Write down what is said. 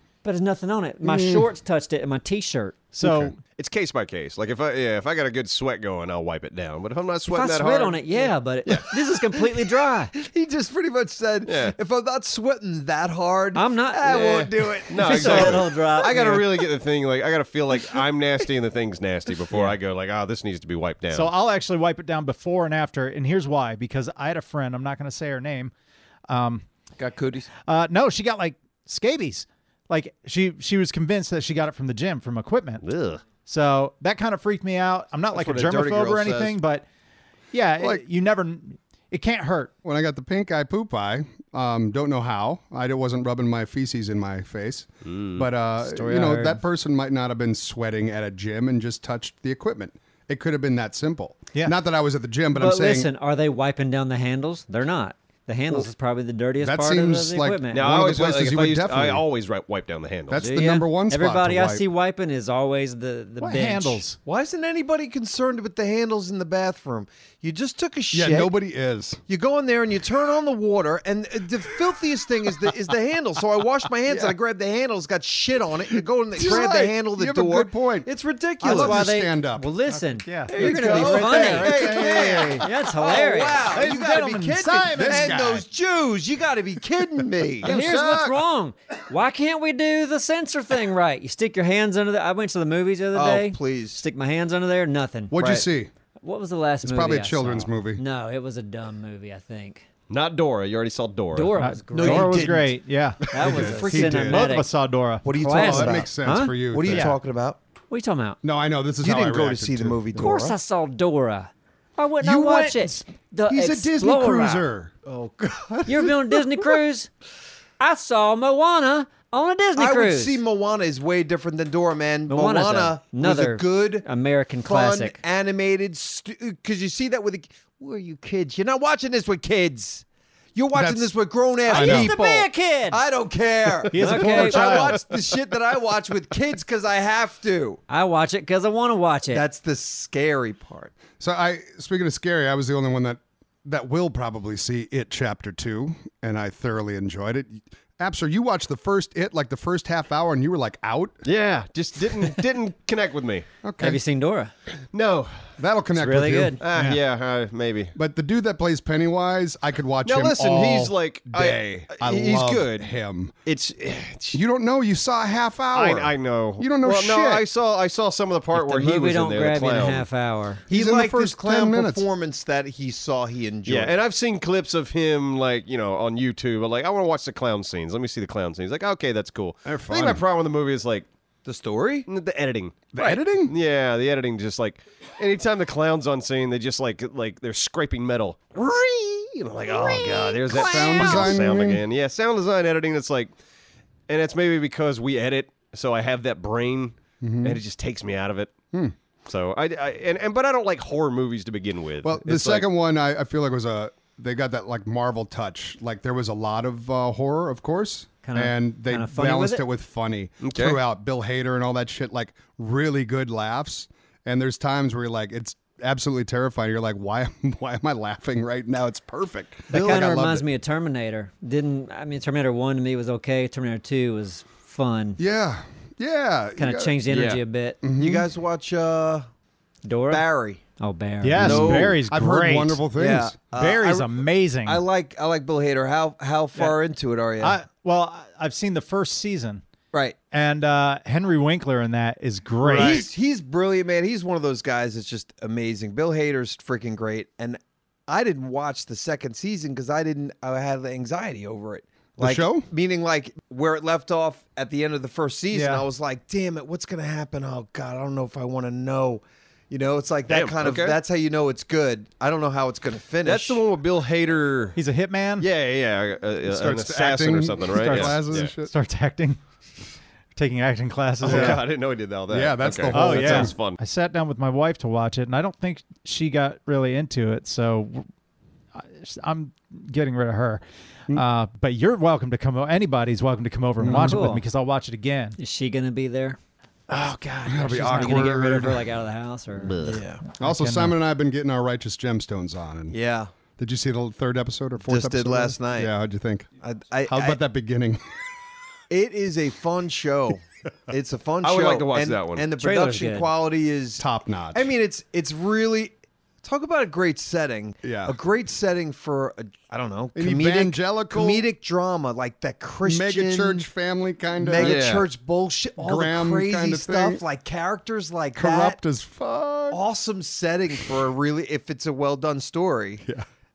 but there's nothing on it. Mm. My shorts touched it, and my t-shirt. So It's case by case. Like if I yeah, if I got a good sweat going, I'll wipe it down. But if I'm not If sweating I that sweat hard, on it, yeah, but it, this is completely dry. He just pretty much said, Yeah. if I'm not sweating that hard, I'm not- I Yeah. won't do it. No, Just a exactly. little drop I gotta here. really get the thing. Like I gotta feel like I'm nasty and the thing's nasty before I go. Like, oh, this needs to be wiped down. So uh, I'll actually wipe it down before and after, and here's why: because I had a friend. I'm not going to say her name. Got cooties. Uh, no, she got like scabies. Like she she was convinced that she got it from the gym from equipment. Ugh. So that kind of freaked me out. I'm not like what a a dirty germaphobe or girl says. anything, but yeah, it- Like- you never. It can't hurt. When I got the pink eye poop eye, um, don't know how. I wasn't rubbing my feces in my face. Mm. But, uh, you know, that person might not have been sweating at a gym and just touched the equipment. It could have been that simple. Yeah. Not that I was at the gym, but, But I'm saying listen, are they wiping down the handles? They're not. The handles is probably the dirtiest that part of seems the like- equipment. Now One I of the always places like, if you I, would used, definitely- I always ri- wipe down the handles. That's- Do the ya? number one spot to Everybody I wipe. see wiping is always the the What bench. handles? Why isn't anybody concerned with the handles in the bathroom? You just took a yeah, shit. nobody is. You go in there and you turn on the water, and the filthiest thing is the is the handle. So I washed my hands and I grabbed the handle. It's got shit on it. You go in, there, You're grab the right. handle, of the You have a door. good point. It's I ridiculous. love why your they stand up. Well, listen, yeah. you're Let's gonna be go. Right funny. there, right Yeah, That's hilarious. Oh, wow, Ladies you and gotta be gentlemen, kidding Simon. me. This And guy. those Jews, you gotta be kidding me. And here's what's wrong. Why can't we do the sensor thing right? You stick your hands under the. I went to the movies the other Oh, day. please. Stick my hands under there. Nothing. What'd you Right. see? What was the last movie? probably a I children's saw? movie. No, it was a dumb movie. I think. Not Dora. You already saw Dora. Dora was great. you Dora was didn't. great. Yeah, that was a He did. cinematic. both of us saw Dora. What are you Classic. talking Oh, that about? makes sense Huh? for you. What are you Chris. talking about? What are you talking about? No, I know. This is You how I didn't go to reacted see the it. movie Of Dora. course, I saw Dora. Why wouldn't You I went- watch it? The He's a Disney Explorer. cruiser. You ever been on a Disney cruise? I saw Moana on a Disney I cruise. would see Moana is way different than Dora, man. Moana's a- Moana was another a good American fun, classic. animated. Because you see that with the, where are you kids? You're not watching this with kids. You're watching That's- this with grown ass I people. know. used to be a kid. I don't care. He is a Okay, former I child. I watch the shit that I watch with kids because I have to. I watch it because I want to watch it. That's the scary part. So I speaking of scary, I was the only one that that will probably see it chapter two, and I thoroughly enjoyed it. Absor, you watched the first it like the first half hour, and you were like out. Yeah, just didn't didn't connect with me. Have you seen Dora? No. That'll connect Really with you. good. Uh, yeah, uh, maybe. But the dude that plays Pennywise, I could watch Now him listen, all he's like- I- day. I, he's love good. Him. It's. eh, it's You don't know. You saw a half hour. I, I know. You don't know well, shit. No, I saw. I saw some of the part The where he movie was don't in there. grab the you in a clown. half hour. He He's in the liked this first 10 clown minutes. performance that he saw he enjoyed. Yeah, and I've seen clips of him like you know on YouTube. But like, I want to watch the clown scenes. Let me see the clown scenes. Like, okay, that's cool. They're I think my fun. problem with the movie is like the story? n- the editing. The editing. Yeah, the editing just like anytime the clown's on scene, they just like like they're scraping metal. I'm like, oh god, there's that Sound sound design design sound ring. again. Yeah, sound design editing. That's like, and it's maybe because we edit, so I have that brain, Mm-hmm. and it just takes me out of it. Hmm. So I, I and, and but I don't like horror movies to begin with. Well, the It's like- second one I, I feel like was a they got that like Marvel touch. Like there was a lot of uh, horror, of course, Kinda- and they kinda funny with balanced it? it? with funny Okay. throughout. Bill Hader and all that shit, like really good laughs. And there's times where you're like, it's absolutely terrifying. You're like, why why am I laughing right now? It's perfect. That Like, kind I of loved reminds it. me of Terminator. Didn't I mean Terminator One to me was okay. Terminator Two was fun. Yeah, yeah. Kind of changed the energy Yeah. Mm-hmm. a bit. You guys watch uh, Dora. Barry? Oh, Barry. Yes, No. Barry's I've great. heard wonderful things. Yeah. Uh, Barry's I- amazing. I like I like Bill Hader. How how far into it are you? I, well, I- I've seen the first season, right. and uh, Henry Winkler in that is great. He's he's brilliant, man. He's one of those guys that's just amazing. Bill Hader's freaking great, and I didn't watch the second season because I didn't. I had the anxiety over it. Like, show? meaning like where it left off at the end of the first season. Yeah. I was like, damn it, what's gonna happen? Oh God, I don't know if I want to know. You know, it's like that Damn, kind okay. of. That's how you know it's good. I don't know how it's gonna finish. that's the one with Bill Hader. He's a hitman. yeah, yeah, yeah, uh, uh, an Starts assassin acting or something, right? starts Yeah. classes and yeah. shit. starts acting, taking acting classes. Oh, Yeah. God, I didn't know he did all that. Yeah, that's Okay. the whole- That Oh, yeah. sounds fun. I sat down with my wife to watch it, and I don't think she got really into it. So I- I'm getting rid of her. Mm. Uh, but you're welcome to come. o- Anybody's welcome to come over Mm. and watch it with Cool. me because I'll watch it again. Is she gonna be there? Oh God, That'll be Are you gonna get rid of her awkward. like out of the house or? yeah, Also, Simon and I have been getting our righteous gemstones on. And yeah. did you see the third episode or fourth? Just did episode last night. Yeah, how'd you think? I, I, How I- about that beginning? It is a fun show. It's a fun show. I would like to watch and, that one. And the Trailer's production good. quality is Top notch. I mean, it's it's really talk about a great setting. Yeah. a great setting for a, I don't know An comedic, evangelical- comedic drama like that Christian mega church family kind of mega Yeah. church bullshit, all Graham the crazy kind of stuff thing. like characters like corrupt that. as fuck. Awesome setting for a really if it's a well done story. Yeah.